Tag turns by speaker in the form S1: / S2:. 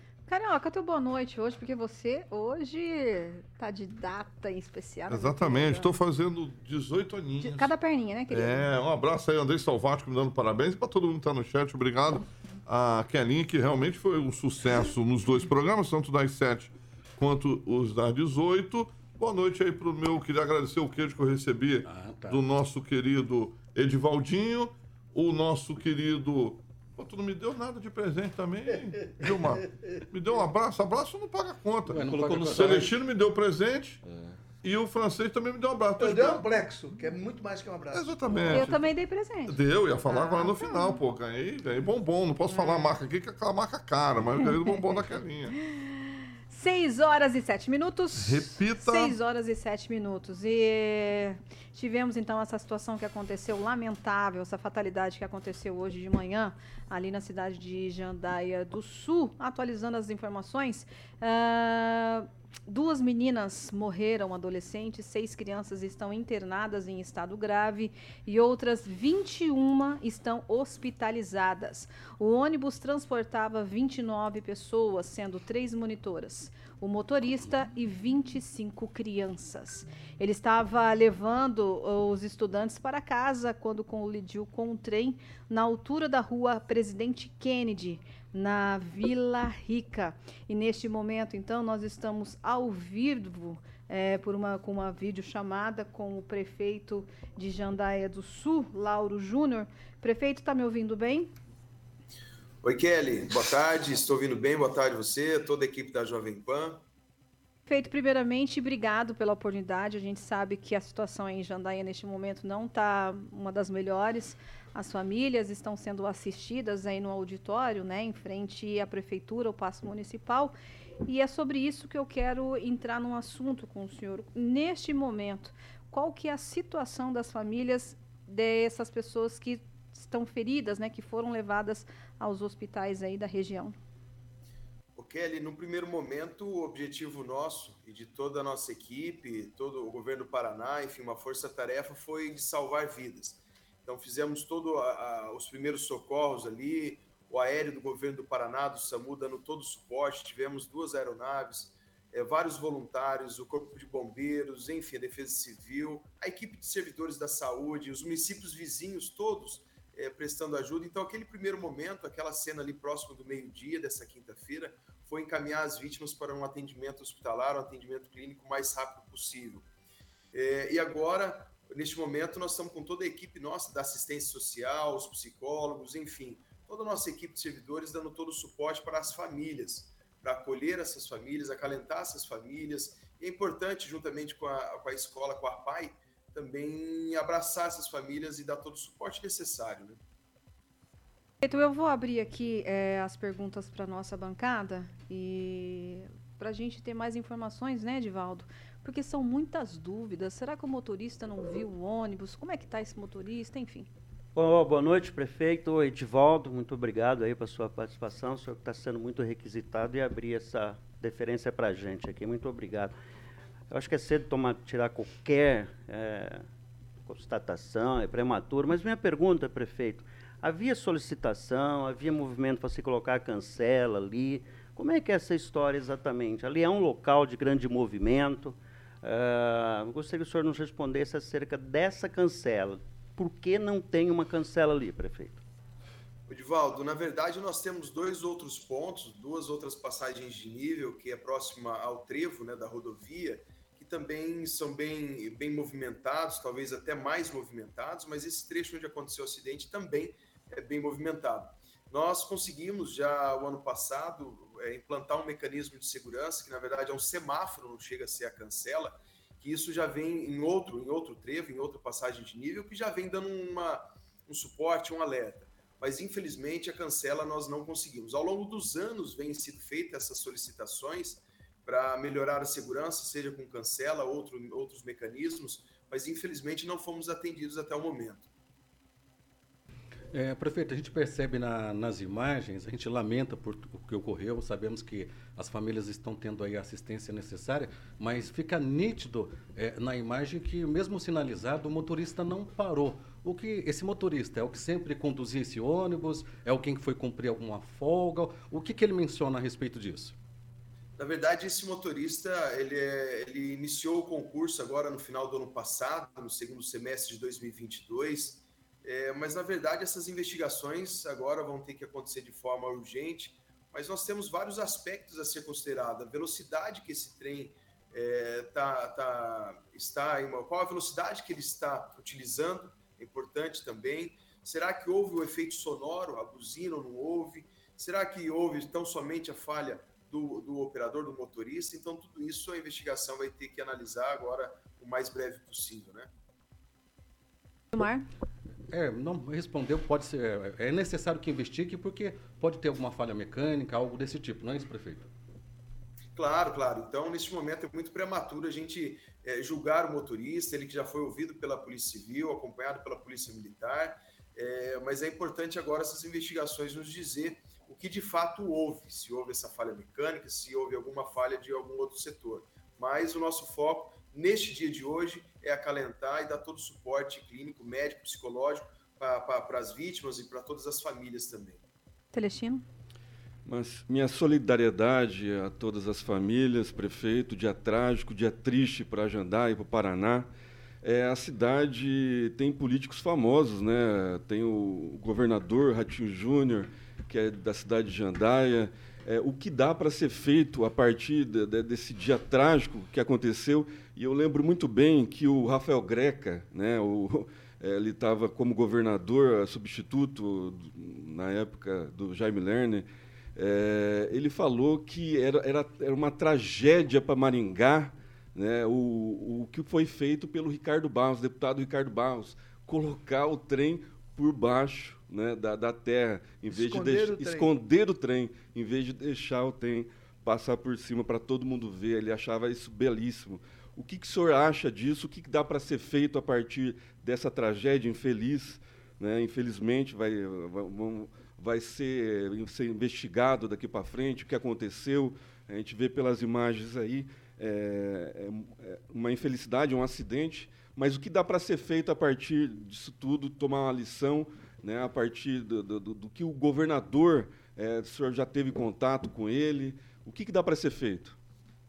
S1: Carioca, teu boa noite hoje, porque você hoje tá de data em especial. né?
S2: Exatamente, estou fazendo 18
S1: De
S2: aninhos.
S1: cada perninha, né, querido?
S2: É, um abraço aí, Andrei Salvático, me dando parabéns. E para todo mundo que está no chat, obrigado. A Kelly, que realmente foi um sucesso nos dois programas, tanto das 7 quanto os das 18. Boa noite aí pro meu, queria agradecer o queijo que eu recebi
S3: Ah, tá.
S2: do nosso querido Edivaldinho, o nosso querido. Pô, tu não me deu nada de presente também, Vilmar? Me deu um abraço, abraço não paga conta.
S3: Ué, não
S4: Colocou no
S2: O. Celestino me deu presente e o francês também me deu um abraço.
S5: Eu dei um amplexo, que é muito mais que um abraço.
S2: Exatamente.
S1: Eu também dei presente.
S2: Deu, ia falar agora no
S1: Ah, tá.
S2: final, pô. Ganhei, ganhei bombom. Não posso falar a marca aqui, que é aquela marca cara, mas eu ganhei o bombom da Kelinha.
S1: 6 horas e 7 minutos.
S2: Repita.
S1: 6 horas e 7 minutos. E tivemos então essa situação que aconteceu, lamentável, essa fatalidade que aconteceu hoje de manhã, ali na cidade de Jandaia do Sul. Atualizando as informações, ah, duas meninas morreram, adolescentes, seis crianças estão internadas em estado grave e outras 21 estão hospitalizadas. O ônibus transportava 29 pessoas, sendo três monitoras, o motorista e 25 crianças. Ele estava levando os estudantes para casa quando colidiu com um trem na altura da rua Presidente Kennedy, na Vila Rica. E neste momento, então, nós estamos ao vivo é, por uma, com uma videochamada com o prefeito de Jandaia do Sul, Lauro Júnior. Prefeito, está me ouvindo bem?
S6: Oi, Kelly. Boa tarde. Estou ouvindo bem. Boa tarde você, toda a equipe da Jovem Pan.
S1: Feito, primeiramente, obrigado pela oportunidade. A gente sabe que a situação em Jandaia neste momento não está uma das melhores. As famílias estão sendo assistidas aí no auditório, né, em frente à prefeitura, o paço municipal. E é sobre isso que eu quero entrar num assunto com o senhor. Neste momento, qual que é a situação das famílias dessas pessoas que estão feridas, né, que foram levadas aos hospitais aí da região?
S6: O Kelly, no primeiro momento, o objetivo nosso e de toda a nossa equipe, todo o governo do Paraná, enfim, uma força-tarefa foi de salvar vidas. Então fizemos todos os primeiros socorros ali, o aéreo do governo do Paraná, do SAMU, dando todo o suporte. Tivemos duas aeronaves, eh, vários voluntários, o Corpo de Bombeiros, enfim, a Defesa Civil, a equipe de servidores da saúde, os municípios vizinhos todos eh, prestando ajuda. Então, aquele primeiro momento, aquela cena ali próximo do meio-dia dessa quinta-feira, foi encaminhar as vítimas para um atendimento hospitalar, um atendimento clínico mais rápido possível. É, e agora, neste momento, nós estamos com toda a equipe nossa da assistência social, os psicólogos, enfim, toda a nossa equipe de servidores dando todo o suporte para as famílias, para acolher essas famílias, acalentar essas famílias. E é importante, juntamente com a, com a escola, com a PAI, também abraçar essas famílias e dar todo o suporte necessário. Né?
S1: Então eu vou abrir aqui eh, as perguntas para nossa bancada e para a gente ter mais informações, né, Edivaldo? Porque são muitas dúvidas. Será que o motorista não viu o ônibus? Como é que está esse motorista? Enfim.
S7: Bom, boa noite, prefeito Edivaldo. Muito obrigado aí pela sua participação. O senhor está sendo muito requisitado e abrir essa deferência para a gente aqui. Muito obrigado. Eu acho que é cedo tomar, tirar qualquer eh, constatação, é prematuro, mas minha pergunta, prefeito, havia solicitação, havia movimento para se colocar a cancela ali, como é que é essa história exatamente? Ali é um local de grande movimento, uh, gostaria que o senhor nos respondesse acerca dessa cancela, por que não tem uma cancela ali, prefeito?
S6: Edivaldo, na verdade nós temos dois outros pontos, duas outras passagens de nível, que é próxima ao trevo né, da rodovia, também são bem, bem movimentados, talvez até mais movimentados, mas esse trecho onde aconteceu o acidente também é bem movimentado. Nós conseguimos já o ano passado é, implantar um mecanismo de segurança, que na verdade é um semáforo, não chega a ser a cancela, que isso já vem em outro, em outro trevo, em outra passagem de nível, que já vem dando uma, um suporte, um alerta mas infelizmente a cancela nós não conseguimos. Ao longo dos anos vêm sido feitas essas solicitações para melhorar a segurança, seja com cancela, outro, outros mecanismos, mas infelizmente não fomos atendidos até o momento.
S3: É, prefeito, a gente percebe na, nas imagens, a gente lamenta por o que ocorreu, sabemos que as famílias estão tendo aí a assistência necessária, mas fica nítido é, na imagem que, mesmo sinalizado, o motorista não parou. O que esse motorista é o que sempre conduzia esse ônibus? É o quem foi cumprir alguma folga? O que, que ele menciona a respeito disso?
S6: Na verdade, esse motorista ele, é, ele iniciou o concurso agora no final do ano passado, no segundo semestre de 2022. É, mas na verdade essas investigações agora vão ter que acontecer de forma urgente. Mas nós temos vários aspectos a ser considerado. A velocidade que esse trem é, tá, tá, está, em qual a velocidade que ele está utilizando, é importante também. Será que houve o efeito sonoro, a buzina ou não houve? Será que houve tão somente a falha do, do operador, do motorista? Então, tudo isso a investigação vai ter que analisar agora o mais breve possível, né?
S1: Mar?
S3: É, não respondeu, pode ser. É necessário que investigue, porque pode ter alguma falha mecânica, algo desse tipo, não é isso, prefeito?
S6: Claro, claro. Então, neste momento é muito prematuro a gente é, julgar o motorista, ele que já foi ouvido pela Polícia Civil, acompanhado pela Polícia Militar, é, mas é importante agora essas investigações nos dizer que de fato houve, se houve essa falha mecânica, se houve alguma falha de algum outro setor. Mas o nosso foco neste dia de hoje é acalentar e dar todo o suporte clínico, médico, psicológico para as vítimas e para todas as famílias também.
S1: Celestino?
S4: Mas minha solidariedade a todas as famílias, prefeito, dia trágico, dia triste para Jandai e para o Paraná. É, a cidade tem políticos famosos, né? Tem o governador Ratinho Júnior, que é da cidade de Jandaia. É, o que dá para ser feito a partir de, de, desse dia trágico que aconteceu? E eu lembro muito bem que o Rafael Greca, né? O, é, ele estava como governador substituto na época do Jaime Lerner é, ele falou que era, era, era uma tragédia para Maringá né, o, o que foi feito pelo Ricardo Barros, deputado Ricardo Barros, colocar o trem por baixo né, da, da terra, em vez esconder de o esconder o trem, em vez de deixar o trem passar por cima para todo mundo ver. Ele achava isso belíssimo. O que, que o senhor acha disso? O que, que dá para ser feito a partir dessa tragédia infeliz? Né? Infelizmente, vai, vai, vai ser, ser investigado daqui para frente o que aconteceu. A gente vê pelas imagens aí é, é, é uma infelicidade, um acidente, mas o que dá para ser feito a partir disso tudo, tomar uma lição, né, a partir do, do, do que o governador, é, o senhor já teve contato com ele, o que, que dá para ser feito?